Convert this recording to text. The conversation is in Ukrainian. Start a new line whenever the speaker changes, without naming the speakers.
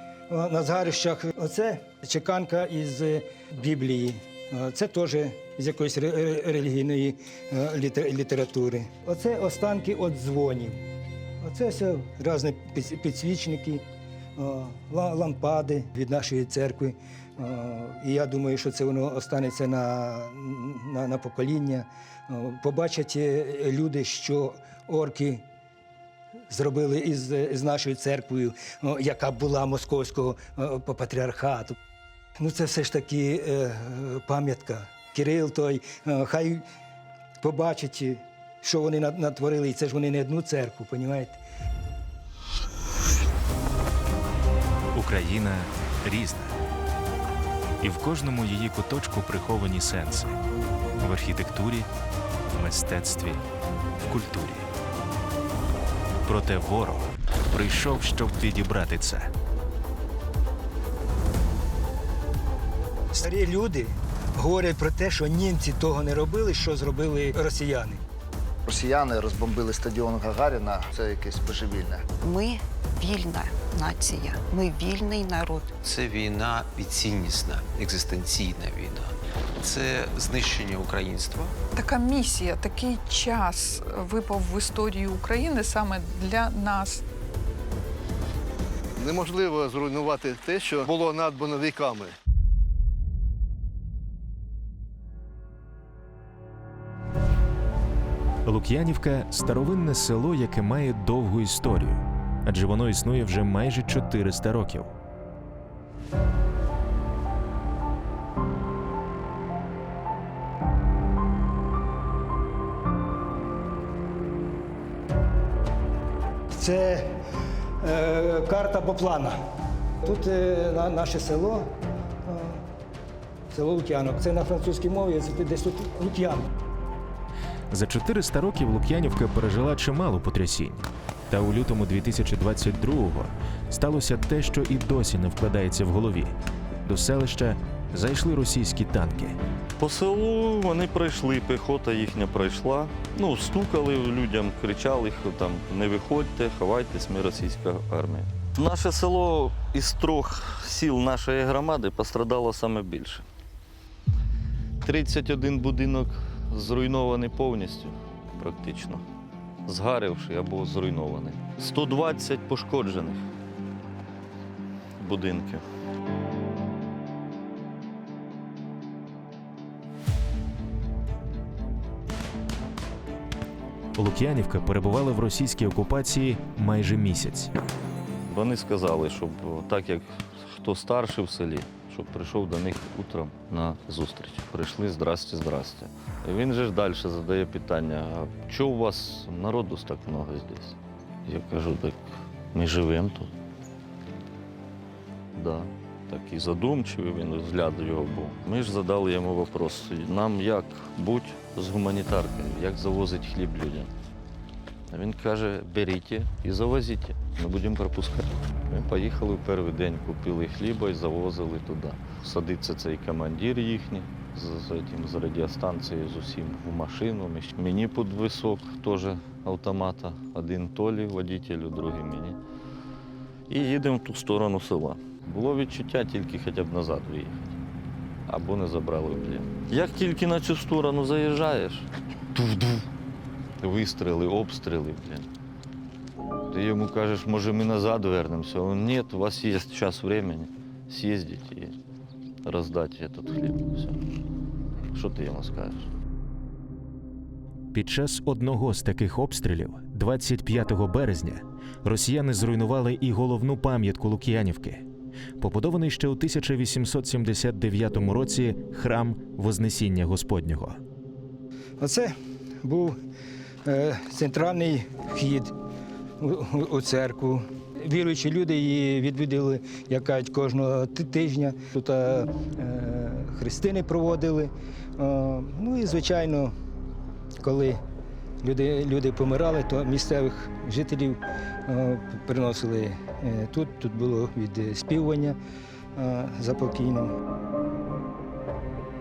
на згарищах. Оце чеканка із е, Біблії. Це теж з якоїсь ре- ре- релігійної е, літератури. Оце останки від дзвонів. Оце все різні підсвічники, лампади від нашої церкви. І я думаю, що це воно останеться на, на, на покоління. Побачать е, люди, що орки зробили із, з нашою церквою, яка була московського патріархату. Ну, це все ж таки е, е, пам'ятка. Кирил той, хай побачить, що вони нат- натворили, і це ж вони не одну церкву, розумієте?
Україна різна. І в кожному її куточку приховані сенси в архітектурі, в мистецтві, в культурі. Проте ворог прийшов, щоб відібрати це.
Старі люди говорять про те, що німці того не робили, що зробили росіяни.
Росіяни розбомбили стадіон Гагаріна. Це якесь божевільне.
Ми вільна нація, ми вільний народ.
Це війна і ціннісна, екзистенційна війна. Це знищення українства.
Така місія, такий час випав в історію України саме для нас.
Неможливо зруйнувати те, що було надбано віками.
Лук'янівка старовинне село, яке має довгу історію, адже воно існує вже майже 400 років.
Це е, карта Боплана. Тут е, на, наше село, е, село Лук'янок. Це на французькій мові, це десь тут Лук'ян.
За 400 років Лук'янівка пережила чимало потрясінь. Та у лютому 2022-го сталося те, що і досі не вкладається в голові. До селища зайшли російські танки.
По селу вони пройшли, піхота їхня пройшла. Ну, стукали людям, кричали, там не виходьте, ховайтесь, ми російська армія. Наше село із трьох сіл нашої громади пострадало саме більше. 31 будинок зруйнований повністю, практично. Згаривши або зруйнований. 120 пошкоджених будинків.
Лук'янівка перебувала в російській окупації майже місяць.
Вони сказали, щоб так як хто старший в селі, щоб прийшов до них утром на зустріч. Прийшли здрасте, здрасте. Він же ж далі задає питання: чого у вас народу так много здесь? Я кажу, так ми живемо тут. Да. Такий задумчивий він взгляд його був. Ми ж задали йому вопрос, нам як бути з гуманітаркою, як завозити хліб людям. А він каже, беріть і завозіть, ми будемо пропускати. Ми поїхали в перший день, купили хліба і завозили туди. Садиться цей командир їхній з, з, з радіостанцією з усім в машину. Мені під висок теж автомата. Один Толі водителю, другий мені. І їдемо в ту сторону села. Було відчуття тільки хоча б назад виїхати. Або не забрали в плен. Як тільки на цю сторону заїжджаєш, тув-дув, вистріли, обстріли, блін. Ти йому кажеш, може ми назад вернемося. Він, ні, у вас є час времени з'їздити і роздати этот хліб. Все. Що ти йому скажеш?
Під час одного з таких обстрілів, 25 березня, росіяни зруйнували і головну пам'ятку Лук'янівки. Побудований ще у 1879 році храм Вознесіння Господнього.
Оце був е, центральний вхід у, церкву. Віруючі люди її відвідали як кажуть, кожного тижня. Тут е, хрестини проводили. Е, ну і, звичайно, коли люди, люди помирали, то місцевих жителів приносили е, тут. Тут було відспівування е, за покійним.